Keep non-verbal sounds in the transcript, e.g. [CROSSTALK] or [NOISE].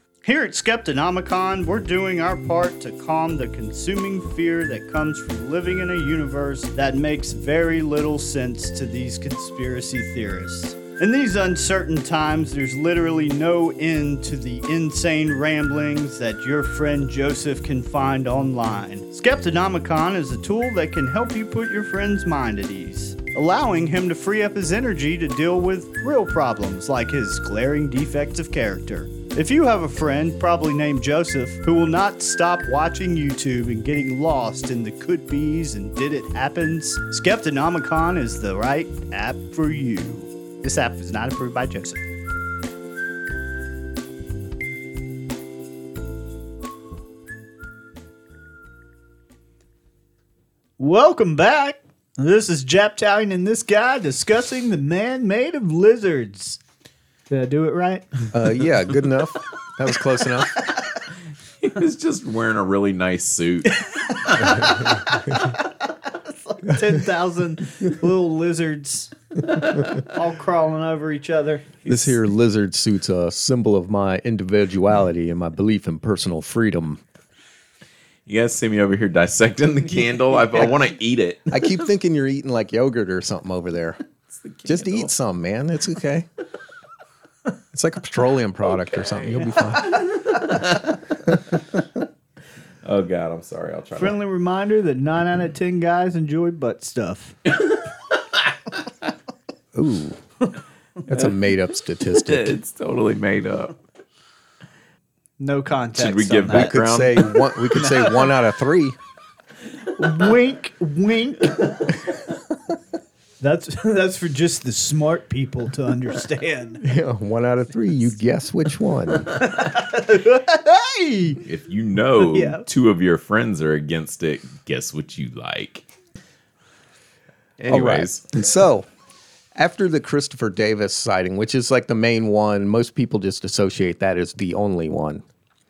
Here at Skeptonomicon, we're doing our part to calm the consuming fear that comes from living in a universe that makes very little sense to these conspiracy theorists. In these uncertain times, there's literally no end to the insane ramblings that your friend Joseph can find online. Skeptonomicon is a tool that can help you put your friend's mind at ease, allowing him to free up his energy to deal with real problems like his glaring defects of character. If you have a friend, probably named Joseph, who will not stop watching YouTube and getting lost in the could be's and did it happens, Skeptonomicon is the right app for you. This app is not approved by Joseph. Welcome back. This is Japtown and this guy discussing the man made of lizards. Did I do it right? Uh, yeah, good enough. That was close enough. He was just wearing a really nice suit. 10,000 little [LAUGHS] lizards all crawling over each other. This here lizard suit's a symbol of my individuality and my belief in personal freedom. You guys see me over here dissecting the candle. I, I want to eat it. I keep thinking you're eating like yogurt or something over there. Just eat some, man. It's okay. It's like a petroleum product or something. You'll be fine. Oh God, I'm sorry. I'll try. To, Friendly reminder that 9 out of 10 guys enjoy butt stuff. Ooh, that's a made up statistic. [LAUGHS] it's totally made up. No context. Should we on give that. Could background? say one, we could say one out of three. [LAUGHS] wink, wink? That's that's for just the smart people to understand. Yeah, one out of three. You guess which one? Hey, If you know [LAUGHS] Yeah. two of your friends are against it, guess what you like. All right. Anyways, Oh, And so, after the Christopher Davis sighting, which is like the main one, most people just associate that as the only one.